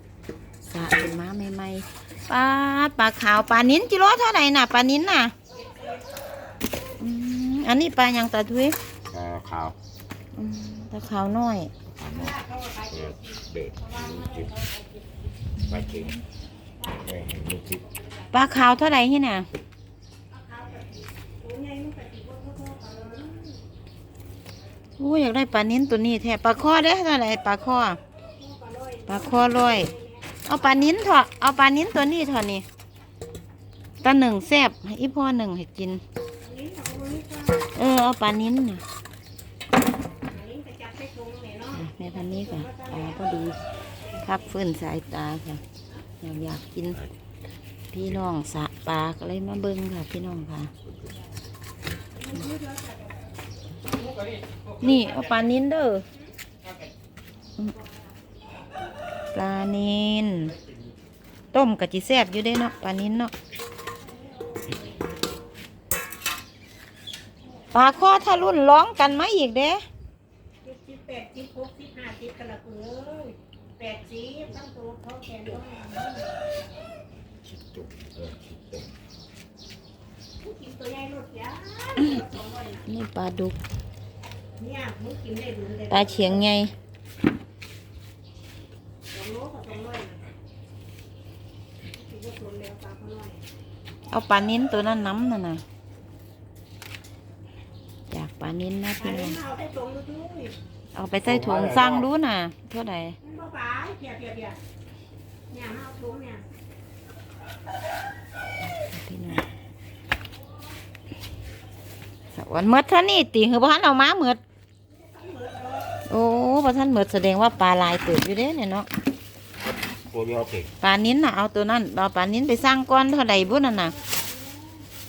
สะขึ้นมาใหม่ๆปลาปลาขาวปลานิ้นจิโร่เท่าไหร่น่ะปลานิ้นน่ะอืมอันนี้ปลาหยังตาทุยเอ่อขาวอืมตาขาวน้อยขาวหมดเอ่อเบ็ดลูกจิบไปเก่งเอ่อลูกจิบปลาขาวเท่าไหร่ที่น่ะ อ้ยอยากได้ปลานิ้นตัวนี้แท้ปลาข้อได้อเท่าไหร่ปลาข้อปลาข้อร้อยเอาปลานิ้นเถอะเอาปลานิ้นตัวนี้เถอะนี่ตาหนึ่งแซบให้อีพ่อหนึ่งให้กิน เออเอาปลานิ้นน่ะแม่พันนี้ค่ะปลาพอดีพักฟื้นสายตาค่ะอยากอยากกิน พี่น้องสะปลาก็เลยมาเบิ้งค่ะ พี่น้องค่ะ นี่เอาปลานิ้นเด้ออืมปลานิ้นต้มกะจิแซบอยู่ได้เนาะปลานิ้นเนาะปลาข้อถ้ารุ่นร้องกันมาอีกเด้สิบแปดสิบหกสิบห้าสิบกันละเอ้ยแปดสิบตั้งตัวเขาแขนด้วยจิบจุกเออจิบจุกผู้กินตัวใหญ่รถยาสองร้อยน่ะนี่ปลาดุก ปลาเฉียงไงสองโลกับสองร้อยน่ะถือว่าส่วนแล้วปลาเขาน้อยเอาปลานิ้นตัวนั้นน้ำน่ะนะอยากปลานิ้นนะอัพี่นน้นี้องเอาได้ตรงเลยด้วยเอาไปใส่ถุงสร้างดูน่ะเท่าไหร่มันบ่ปลาเพียเพียเพียเนี่ยมาเอาถุงเนี่ยพี่น้องสวรรค์เมดเท่านี้ตีคือบ้านเอามาเมด โอ้พระท่านเมดแสดงว่าปลาลายเติบอยู่เด้เนี่ยเนาะตัวเดียวเก่งปลานิ้นน่ะเอาตัวนั้นเอาปลานิ้นไปสร้างก้อนเท่าไหร่บุญน่ะน่ะ